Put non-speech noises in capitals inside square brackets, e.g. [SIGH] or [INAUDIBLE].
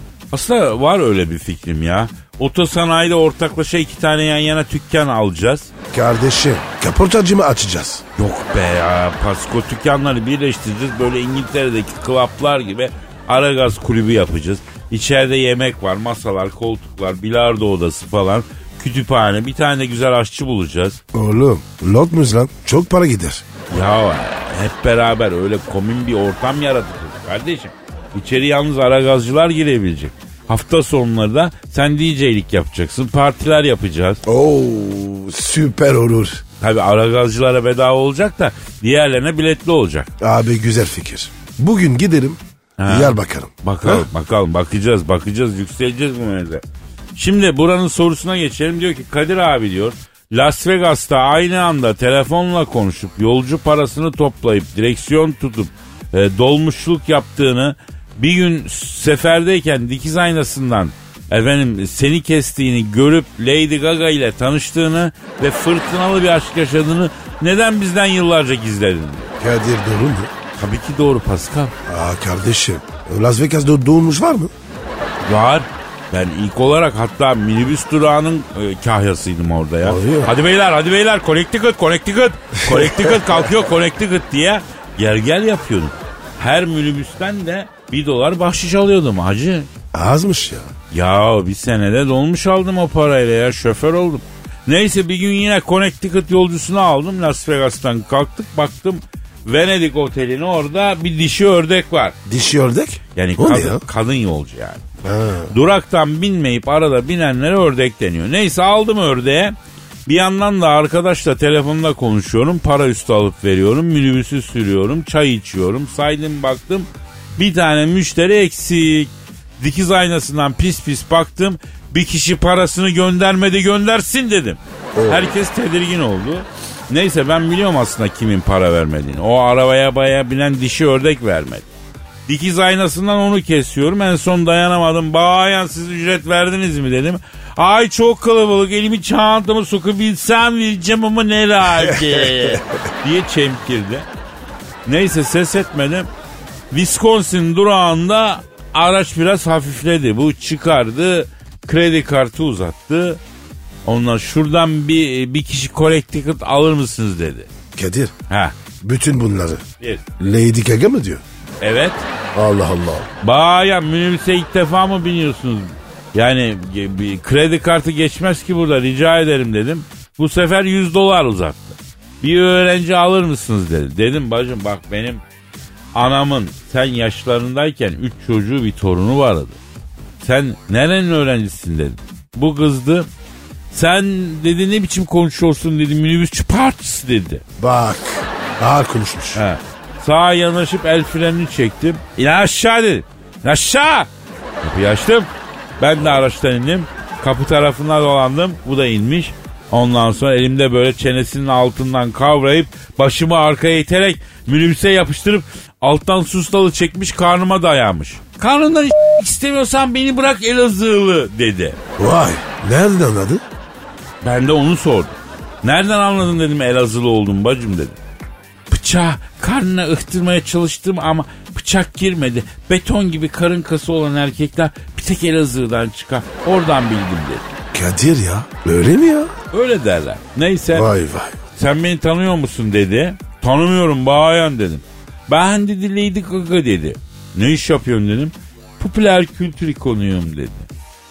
Aslında var öyle bir fikrim ya. Otosanayide ortaklaşa iki tane yan yana dükkan alacağız. Kardeşim kaportacı mı açacağız? Yok be ya Pasko dükkanları birleştireceğiz böyle İngiltere'deki klaplar gibi Aragaz kulübü yapacağız. İçeride yemek var masalar koltuklar bilardo odası falan kütüphane bir tane de güzel aşçı bulacağız. Oğlum lot muyuz lan? Çok para gider. Ya hep beraber öyle komün bir ortam yaratacağız kardeşim. İçeri yalnız Aragazcılar girebilecek. Hafta sonları da sen DJ'lik yapacaksın partiler yapacağız. Oo süper olur. Tabi Aragazcılara bedava olacak da diğerlerine biletli olacak. Abi güzel fikir. Bugün giderim yer bakarım. Bakalım Ha? bakalım bakacağız bakacağız yükseleceğiz bu mevzuda. Şimdi buranın sorusuna geçelim diyor ki Kadir abi diyor Las Vegas'ta aynı anda telefonla konuşup yolcu parasını toplayıp direksiyon tutup e, dolmuşluk yaptığını bir gün seferdeyken dikiz aynasından efendim seni kestiğini görüp Lady Gaga ile tanıştığını ve fırtınalı bir aşk yaşadığını neden bizden yıllarca gizledin? diyor. Kadir doğru mu? Tabii ki doğru Pascal. Aa kardeşim Las Vegas'da doğmuş var mı? Var. Ben ilk olarak hatta minibüs durağının e, kahyasıydım orada ya. Oluyor. Hadi beyler hadi beyler Connecticut Connecticut Connecticut kalkıyor [LAUGHS] Connecticut diye gel gel yapıyordum. Her minibüsten de bir dolar bahşiş alıyordum hacı. Azmış ya. Ya bir senede dolmuş aldım o parayla ya şoför oldum. Neyse bir gün yine Connecticut yolcusunu aldım Las Vegas'tan kalktık baktım Venedik otelini orada bir dişi ördek var. Dişi ördek. Yani o ne kadın, ya? kadın yolcu yani. Duraktan binmeyip arada binenlere ördek deniyor. Neyse aldım ördeğe. Bir yandan da arkadaşla telefonda konuşuyorum. Para üstü alıp veriyorum. Minibüsü sürüyorum. Çay içiyorum. Saydım baktım. Bir tane müşteri eksik. Dikiz aynasından pis pis baktım. Bir kişi parasını göndermedi göndersin dedim. Herkes tedirgin oldu. Neyse ben biliyorum aslında kimin para vermediğini. O arabaya baya binen dişi ördek vermedi. Dikiz aynasından onu kesiyorum. En son dayanamadım. Bayan siz ücret verdiniz mi dedim. Ay çok kalabalık elimi çantamı sokabilsem vereceğim ama nerede diye çemkirdi. Neyse ses etmedim. Wisconsin durağında araç biraz hafifledi. Bu çıkardı. Kredi kartı uzattı. Onlar şuradan bir, bir kişi correct ticket alır mısınız dedi. Kadir Ha. bütün bunları Bir. Lady Gaga mı diyor? Evet. Allah Allah. Bayan minibüse ilk defa mı biniyorsunuz? Yani e, bir kredi kartı geçmez ki burada rica ederim dedim. Bu sefer 100 dolar uzattı. Bir öğrenci alır mısınız dedi. Dedim bacım bak benim anamın sen yaşlarındayken 3 çocuğu bir torunu vardı. Sen nerenin öğrencisin dedim. Bu kızdı. Sen dedi ne biçim konuşuyorsun dedi minibüsçü partisi dedi. Bak ağır konuşmuş. He. Sağa yanaşıp el frenini çektim. İn aşağı dedim. İn aşağı. Kapıyı açtım. Ben de araçtan indim. Kapı tarafından dolandım. Bu da inmiş. Ondan sonra elimde böyle çenesinin altından kavrayıp başımı arkaya iterek minibüse yapıştırıp alttan sustalı çekmiş karnıma dayanmış. Karnından [LAUGHS] istemiyorsan beni bırak Elazığlı dedi. Vay nereden anladın? Ben de onu sordum. Nereden anladın dedim Elazığlı oldum bacım dedi. Bıçağı karnına ıhtırmaya çalıştım ama bıçak girmedi. Beton gibi karın kası olan erkekler bir tek Elazığ'dan çıkar. Oradan bildim dedi. Kadir ya öyle mi ya? Öyle derler. Neyse Vay vay. sen beni tanıyor musun dedi. Tanımıyorum bayan dedim. Ben dedi Lady Gaga dedi. Ne iş yapıyorsun dedim. Popüler kültür ikonuyum dedi.